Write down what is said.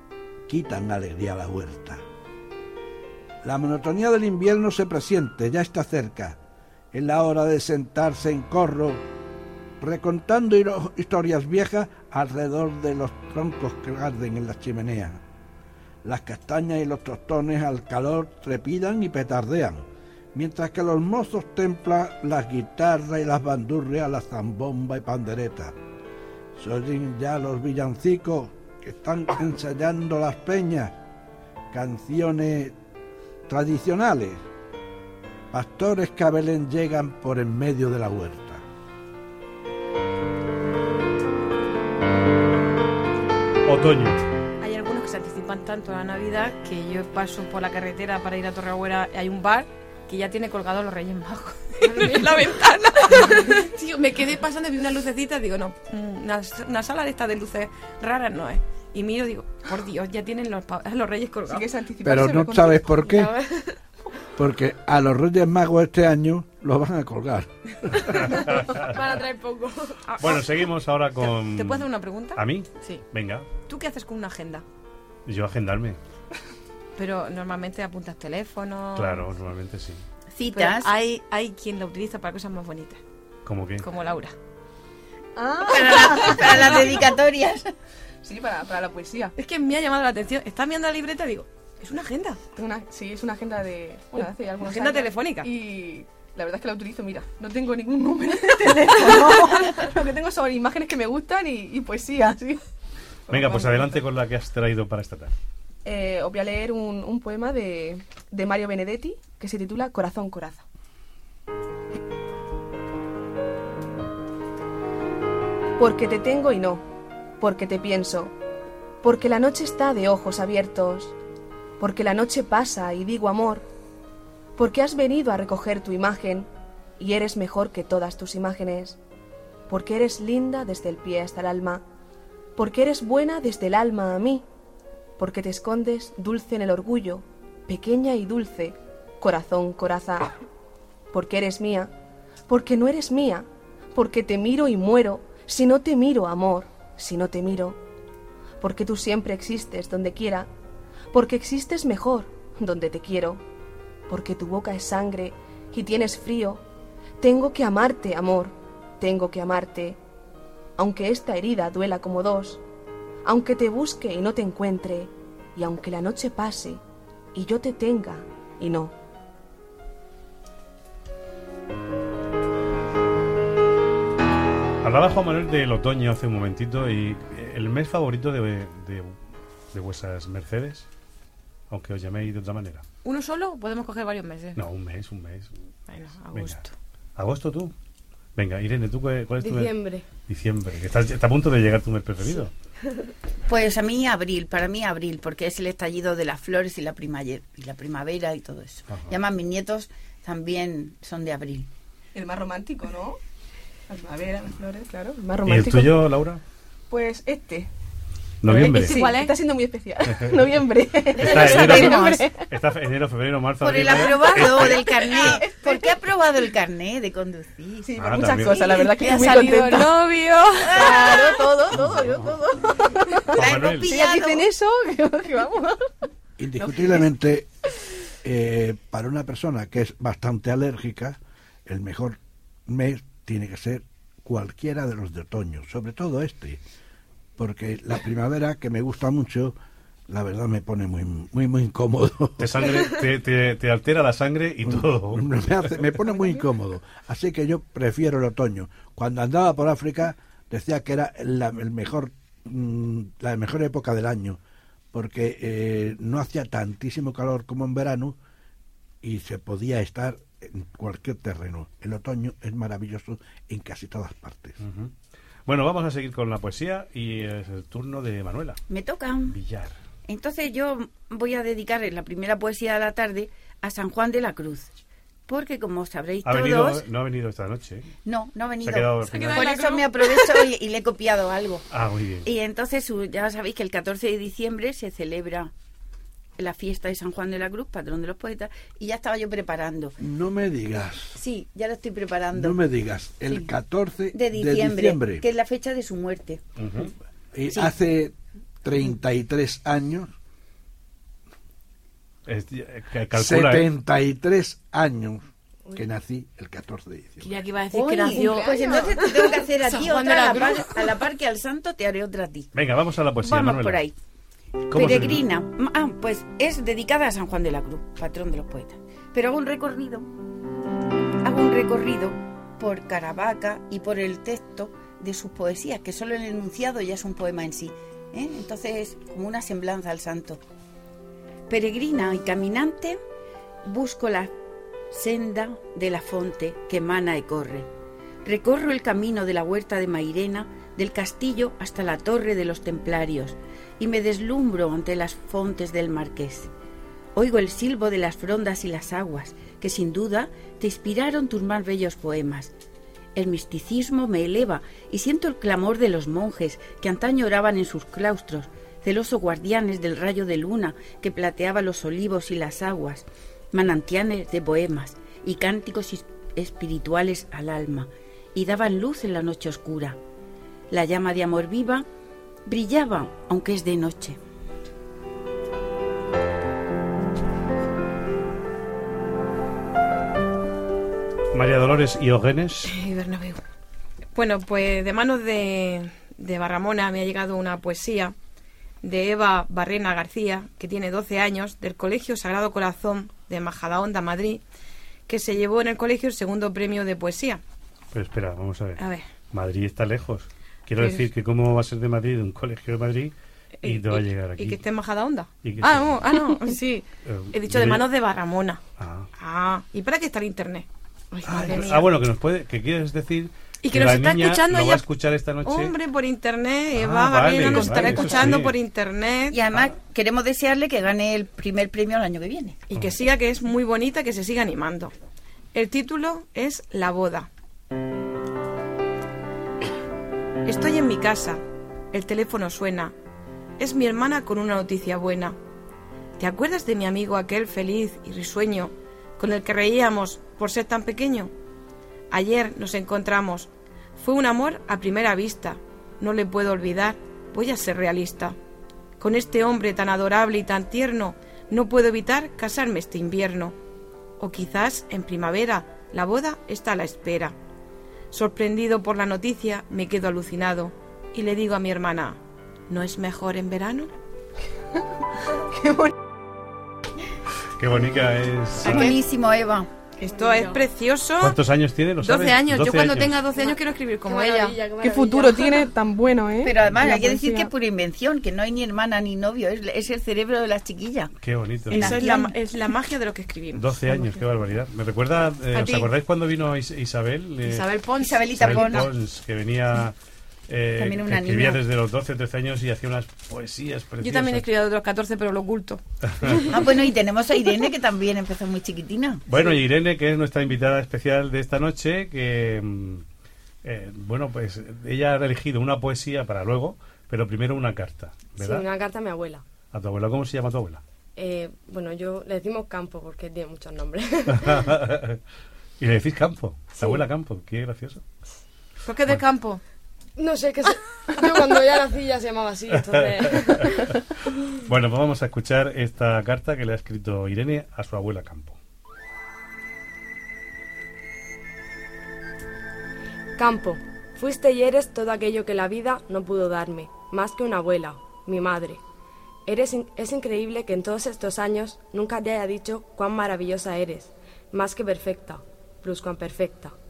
quitan alegría a la huerta. La monotonía del invierno se presiente, ya está cerca. Es la hora de sentarse en corro, recontando historias viejas alrededor de los troncos que arden en las chimeneas. Las castañas y los tostones al calor trepidan y petardean, mientras que los mozos templan las guitarras y las bandurrias, la zambomba y pandereta. Se oyen ya los villancicos que están ensayando las peñas, canciones tradicionales. Pastores que a Belén llegan por en medio de la huerta. Otoño. Hay algunos que se anticipan tanto a la Navidad que yo paso por la carretera para ir a Torreagüera y hay un bar que ya tiene colgados los Reyes Magos en la ventana. Tío, me quedé pasando y vi una lucecita digo, no, mm, una, una sala de estas de luces raras no es. Y miro, digo, por Dios, ya tienen los, los Reyes colgados. Sí que. Pero no sabes por qué. Porque a los Reyes Magos este año los van a colgar. Para traer poco. Ah, Bueno, seguimos ahora con... ¿Te puedo hacer una pregunta? ¿A mí? Sí. Venga, ¿Tú qué haces con una agenda? yo agendarme. Pero normalmente apuntas teléfono. Claro, normalmente sí. Pero Citas. hay, hay quien la utiliza para cosas más bonitas, ¿Cómo que? como Laura. Ah, Para, la- para las dedicatorias. sí, para, para la poesía. Es que me ha llamado la atención. Estás mirando la libreta y digo, es una agenda. Una, sí, es una agenda de... Bueno, hace algunos Agenda años. telefónica. Y la verdad es que la utilizo, mira, no tengo ningún número de teléfono. Lo que tengo son imágenes que me gustan y, y poesía, sí. Venga, pues adelante con la que has traído para esta tarde. Eh, os voy a leer un, poema de, de Mario Benedetti que se titula Corazón Coraza. Porque te tengo y no, porque te pienso, porque la noche está de ojos abiertos, porque la noche pasa y digo amor, porque has venido a recoger tu imagen y eres mejor que todas tus imágenes, porque eres linda desde el pie hasta el alma, porque eres buena desde el alma a mí, porque te escondes dulce en el orgullo, pequeña y dulce, corazón, coraza, porque eres mía, porque no eres mía, porque te miro y muero, si no te miro, amor, si no te miro, porque tú siempre existes donde quiera, porque existes mejor donde te quiero, porque tu boca es sangre y tienes frío, tengo que amarte, amor, tengo que amarte, aunque esta herida duela como dos, aunque te busque y no te encuentre, y aunque la noche pase y yo te tenga y no. Hablaba Juan Manuel del otoño hace un momentito y eh, el mes favorito de, de de vuestras mercedes, aunque os llaméis de otra manera. ¿Uno solo o podemos coger varios meses? No, un mes, un mes. Bueno, Venga. agosto. ¿Agosto tú? Venga, Irene, ¿tú cuál cuál es tu mes? Diciembre. Diciembre, que está, está a punto de llegar tu mes preferido. Pues a mí abril, para mí abril, porque es el estallido de las flores y la, y la primavera y todo eso. Ajá. Y además mis nietos también son de abril. El más romántico, ¿no? La primavera, las flores, claro. El más ¿Y el romántico. tuyo, Laura? Pues este. Noviembre. Sí, está siendo muy especial. Noviembre. Está enero, sabemos. está enero, febrero, marzo. Por el aprobado del carnet. ¿Por qué ha aprobado el carnet de conducir? Sí, Ah, por muchas también. cosas, la verdad que ha muy salido contenta. novio. Claro, todo, todo, yo todo. La Si ya dicen eso, que, que vamos. Indiscutiblemente, eh, para una persona que es bastante alérgica, el mejor mes tiene que ser cualquiera de los de otoño, sobre todo este, porque la primavera, que me gusta mucho, la verdad me pone muy muy muy incómodo. Te, sangre, te, te- te altera la sangre y todo. me, hace- me pone muy incómodo. Así que yo prefiero el otoño. Cuando andaba por África decía que era la, el mejor, mm, la mejor época del año, porque eh, no hacía tantísimo calor como en verano y se podía estar en cualquier terreno. El otoño es maravilloso en casi todas partes. Bueno, vamos a seguir con la poesía y es el turno de Manuela Me toca. Villar. Entonces yo voy a dedicar la primera poesía de la tarde a San Juan de la Cruz. Porque como sabréis Ha todos... venido, no ha venido esta noche. ¿eh? No, no ha venido. Se ha quedado al Se ha final. quedado Por eso me aprovecho y, y le he copiado algo. Ah, muy bien. Y entonces su- ya sabéis que el 14 de diciembre se celebra la fiesta de San Juan de la Cruz, patrón de los poetas, y ya estaba yo preparando. No me digas, Sí, ya lo estoy preparando. no me digas, el Sí. 14 de diciembre, diciembre, que es la fecha de su muerte. Ujú. y sí. hace 33 años, Es- eh, que calcula, ¿eh? 73 años que nací el 14 de diciembre. Quería que iba a decir Uy, que nació. Pues entonces te tengo que hacer a ti otra, de a la, par, a la par que al santo te haré otra a ti. Venga, vamos a la poesía, Vamos Manuela. por ahí. ¿Cómo se Peregrina. Ah, pues es dedicada a San Juan de la Cruz, patrón de los poetas. Pero hago un recorrido, hago un recorrido por Caravaca y por el texto de sus poesías, que solo el enunciado ya es un poema en sí. ¿eh? Entonces es como una semblanza al santo. Peregrina y caminante, busco la senda de la fonte que emana y corre. Recorro el camino de la huerta de Mairena, del castillo hasta la torre de los templarios, y me deslumbro ante las fontes del marqués. Oigo el silbo de las frondas y las aguas, que sin duda te inspiraron tus más bellos poemas. El misticismo me eleva y siento el clamor de los monjes que antaño oraban en sus claustros, celosos guardianes del rayo de luna que plateaba los olivos y las aguas, manantiales de poemas y cánticos espirituales al alma, y daban luz en la noche oscura. La llama de amor viva brillaba aunque es de noche. María Dolores y Ogenes. Eh, Bernabéu. Bueno, pues de manos de, de Barramona me ha llegado una poesía de Eva Barrena García, que tiene 12 años, del Colegio Sagrado Corazón de Majadahonda, Madrid, que se llevó en el colegio el segundo premio de poesía. Pero espera, vamos a ver. A ver. Madrid está lejos. Quiero decir que cómo va a ser de Madrid un colegio de Madrid y te va a llegar aquí. Y que esté en Majadahonda. Y que Ah, esté- no, ah, no, sí. Eh, He dicho de manos de Barramona. Ah. Ah, ¿y para qué está el internet? Ay, mía. Ah, bueno, que nos puede, que quieres decir Y que la nos está niña escuchando lo va ella- a escuchar esta noche. Hombre, por internet, Ah, Eva vale, Barrena nos estará vale, eso escuchando sí. por internet. Y además queremos desearle que gane el primer premio el año que viene. y que siga, que es muy bonita, que se siga animando. El título es La boda. Estoy en mi casa, el teléfono suena. Es mi hermana con una noticia buena. ¿Te acuerdas de mi amigo aquel feliz y risueño con el que reíamos por ser tan pequeño? Ayer nos encontramos. Fue un amor a primera vista. No le puedo olvidar. Voy a ser realista. Con este hombre tan adorable y tan tierno, no puedo evitar casarme este invierno. O quizás en primavera la boda está a la espera. Sorprendido por la noticia, me quedo alucinado y le digo a mi hermana, ¿no es mejor en verano? Qué bonita es. Buenísimo, Eva. Esto es precioso. ¿Cuántos años tiene? ¿Lo 12 sabes? años. Yo 12 cuando años. tenga 12 años quiero escribir como Qué ella. qué Qué futuro tiene tan bueno, ¿eh? Pero además hay que decir que es por invención, que no hay ni hermana ni novio, es, es el cerebro de las chiquillas. Qué bonito. Eso es la, es la magia de lo que escribimos. 12 años, qué barbaridad. Me recuerda, eh, ¿os ti. acordáis cuando vino Is- Isabel? Eh, Isabel Pons. Isabelita Isabel Pons. Pons, que venía, eh, También que una escribía niña. desde los 12 13 años y hacía unas poesías preciosas. Yo también he escrito de los 14, pero lo oculto. Ah, bueno, y tenemos a Irene, que también empezó muy chiquitina. Bueno, y Irene, que es nuestra invitada especial de esta noche, que, mm, eh, bueno, pues ella ha elegido una poesía para luego, pero primero una carta, Sí, ¿verdad? una carta a mi abuela. A tu abuela, ¿cómo se llama tu abuela? Eh, bueno, yo le decimos campo porque tiene muchos nombres. y le decís Campo, la abuela Campo, qué gracioso. ¿Por qué de campo? No sé, que se... yo cuando ya nací ya se llamaba así, entonces... Bueno, pues vamos a escuchar esta carta que le ha escrito Irene a su abuela Campo. Campo, fuiste y eres todo aquello que la vida no pudo darme, más que una abuela, mi madre. Eres in- es increíble que en todos estos años nunca te haya dicho cuán maravillosa eres, más que perfecta, plus cuán perfecta.